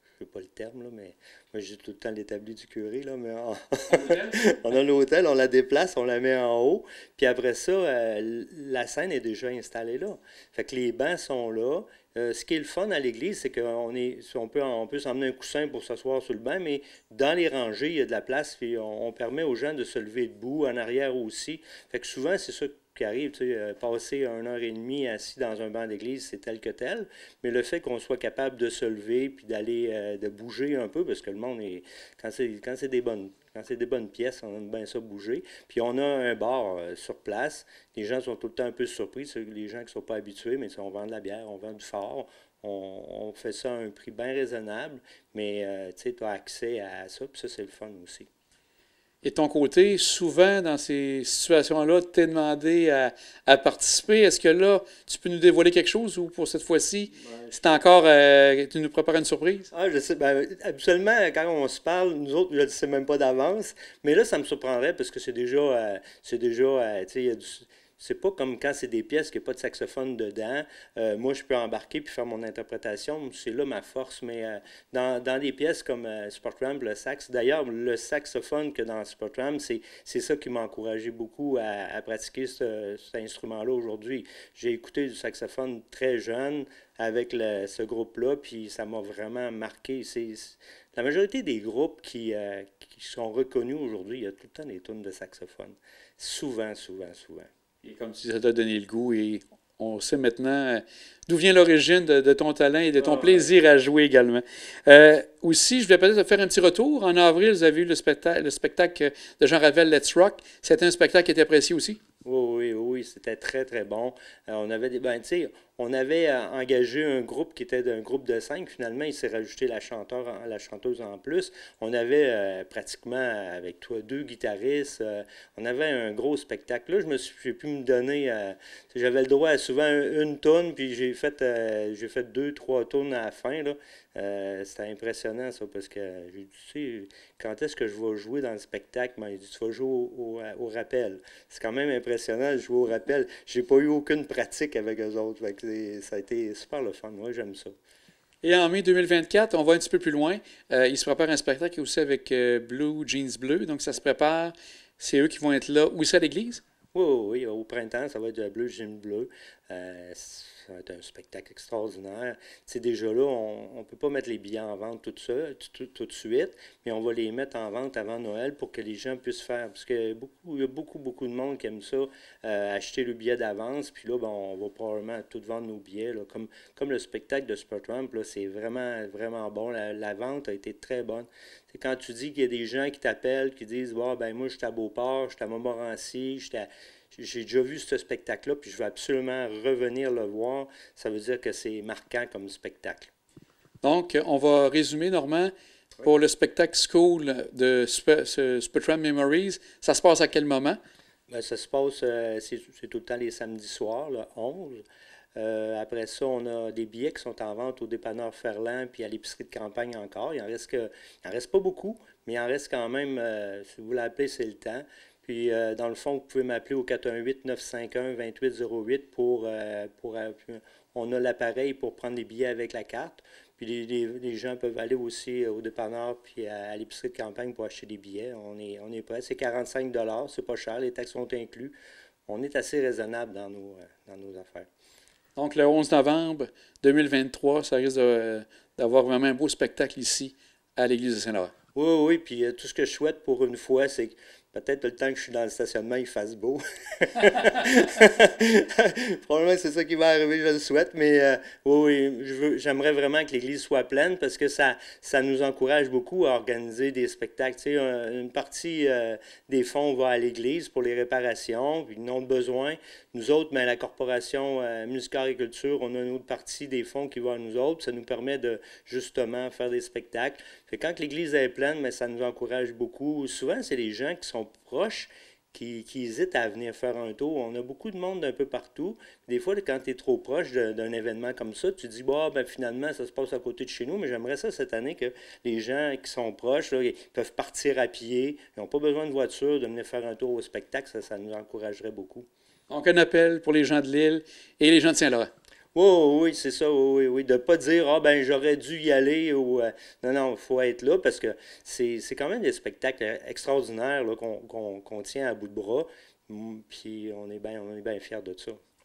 je sais pas le terme, là, mais moi j'ai tout le temps l'établi du curé, là, mais on, on a l'hôtel, on la déplace, on la met en haut, puis après ça, euh, la scène est déjà installée là. Fait que les bancs sont là. Euh, ce qui est le fun à l'église, c'est qu'on est, on peut, on peut s'emmener un coussin pour s'asseoir sur le banc, mais dans les rangées, il y a de la place, puis on, on permet aux gens de se lever debout, en arrière aussi. Fait que souvent, c'est ça qui arrive, tu sais, euh, passer une heure et demie assis dans un banc d'église, c'est tel que tel. Mais le fait qu'on soit capable de se lever puis d'aller, euh, de bouger un peu, parce que le monde est, quand c'est, quand c'est des bonnes, quand c'est des bonnes pièces, on aime bien ça bouger. Puis on a un bar euh, sur place. Les gens sont tout le temps un peu surpris, les gens qui ne sont pas habitués, mais on vend de la bière, on vend du fort. On, on fait ça à un prix bien raisonnable, mais euh, tu as accès à ça, puis ça, c'est le fun aussi. Et de ton côté, souvent dans ces situations-là, tu es demandé à, à participer. Est-ce que là, tu peux nous dévoiler quelque chose ou pour cette fois-ci, c'est encore, euh, tu nous prépares une surprise? Ah, je sais. Ben, habituellement, quand on se parle, nous autres, je ne sais même pas d'avance. Mais là, ça me surprendrait parce que c'est déjà. euh, c'est déjà. euh, tu sais, il y a du- C'est pas comme quand c'est des pièces n'y a pas de saxophone dedans. Euh, moi, je peux embarquer puis faire mon interprétation. C'est là ma force. Mais euh, dans, dans des pièces comme euh, Sportram, le sax, d'ailleurs, le saxophone que dans Sportram, c'est c'est ça qui m'a encouragé beaucoup à, à pratiquer ce- cet instrument-là aujourd'hui. J'ai écouté du saxophone très jeune avec le- ce groupe-là, puis ça m'a vraiment marqué. C'est la majorité des groupes qui, euh, qui sont reconnus aujourd'hui, il y a tout le temps des tonnes de saxophone. Souvent, souvent, souvent. Et comme tu dis, ça t'a donné le goût et on sait maintenant euh, d'où vient l'origine de, de ton talent et de ton Ah, ouais. plaisir à jouer également. Euh, aussi, je voulais peut-être faire un petit retour. En avril, vous avez eu le, spectacle le spectacle de Jean Ravel, Let's Rock. C'était un spectacle qui était apprécié aussi. Oui, oui, c'était très, très bon. Euh, on avait des, ben, on avait euh, engagé un groupe qui était d'un groupe de cinq. Finalement, il s'est rajouté la, chanteuse en plus. On avait euh, pratiquement, avec toi, deux guitaristes. on avait un gros spectacle. Là, je me suis, pu me donner, j'avais le droit à souvent une tonne, puis j'ai fait, fait deux, trois tonnes à la fin. Là. C'était impressionnant, ça, parce que j'ai dit, tu sais, quand est-ce que je vais jouer dans le spectacle? Ben, il dit, tu vas jouer au, rappel. C'est quand même impressionnant de jouer au rappel. J'ai pas eu aucune pratique avec eux autres. ça a été super le fun. Moi, j'aime ça. Et en mai 2024, on va un petit peu plus loin. Euh, ils se préparent un spectacle aussi avec euh, Blue Jeans Bleu. Donc, ça se prépare. C'est eux qui vont être là. Où c'est à l'église? Oui, oui, oui, au printemps, ça va être Bleu Jeans Bleu. Euh, ça va être un spectacle extraordinaire. C'est déjà là, on ne peut pas mettre les billets en vente tout, ça, tout, de suite, mais on va les mettre en vente avant Noël pour que les gens puissent faire. Parce qu'il beaucoup, y a beaucoup, beaucoup de monde qui aime ça, euh, acheter le billet d'avance. Puis là, ben, on va probablement tout vendre nos billets. Comme, le spectacle de Spurtramp, c'est vraiment, vraiment bon. La, vente a été très bonne. C'est quand tu dis qu'il y a des gens qui t'appellent, qui disent ben moi, je suis à Beauport, je suis à Montmorency, je suis à j'ai déjà vu ce spectacle-là, puis je veux absolument revenir le voir. Ça veut dire que c'est marquant comme spectacle. Donc, on va résumer, Normand, pour le spectacle School de Spectrum Memories. Ça se passe à quel moment? Bien, ça se passe, euh, c'est tout le temps les samedis soirs, le 11. Euh, après ça, on a des billets qui sont en vente au dépanneur Ferland puis à l'épicerie de campagne encore. Il en reste que, il en reste pas beaucoup, mais il en reste quand même, euh, si vous l'appelez, c'est le temps. Puis, euh, dans le fond, vous pouvez m'appeler au 418-951-2808 pour. Euh, pour euh, on a l'appareil pour prendre des billets avec la carte. Puis, les, gens peuvent aller aussi au dépanneur puis à, l'épicerie de campagne pour acheter des billets. On est, on est prêt. C'est 45 c'est pas cher. Les taxes sont inclus. On est assez raisonnable dans nos, dans nos affaires. Donc, le 11 novembre 2023, ça risque d'avoir vraiment un beau spectacle ici à l'église de Saint-Laurent. Oui, oui, puis tout ce que je souhaite pour une fois, c'est Peut-être le temps que je suis dans le stationnement, il fasse beau. Probablement c'est ça qui va arriver, je le souhaite. Mais euh, oui, oui j'aimerais vraiment que l'Église soit pleine parce que ça, ça nous encourage beaucoup à organiser des spectacles. Tu sais, une partie euh, des fonds va à l'Église pour les réparations, puis ils ont besoin. Nous autres, mais la Corporation euh, et Culture, on a une autre partie des fonds qui va à nous autres. Ça nous permet de justement faire des spectacles. Fait quand l'Église est pleine, mais ça nous encourage beaucoup. Souvent, c'est les gens qui sont proches qui, hésitent à venir faire un tour. On a beaucoup de monde d'un peu partout. Des fois, quand tu es trop proche d'un événement comme ça, tu dis, bah, ben, finalement, ça se passe à côté de chez nous, mais j'aimerais ça cette année que les gens qui sont proches peuvent partir à pied. Ils n'ont pas besoin de voiture, de venir faire un tour au spectacle. Ça, ça nous encouragerait beaucoup. Donc, un appel pour les gens de Lille et les gens de Saint-Laurent. Oui, oui, c'est ça, oui, oui. De ne pas dire, ah ben j'aurais dû y aller ou. Euh, non, non, il faut être là parce que c'est quand même des spectacles extraordinaires qu'on tient à bout de bras. Mm, puis on est bien bien fiers de ça.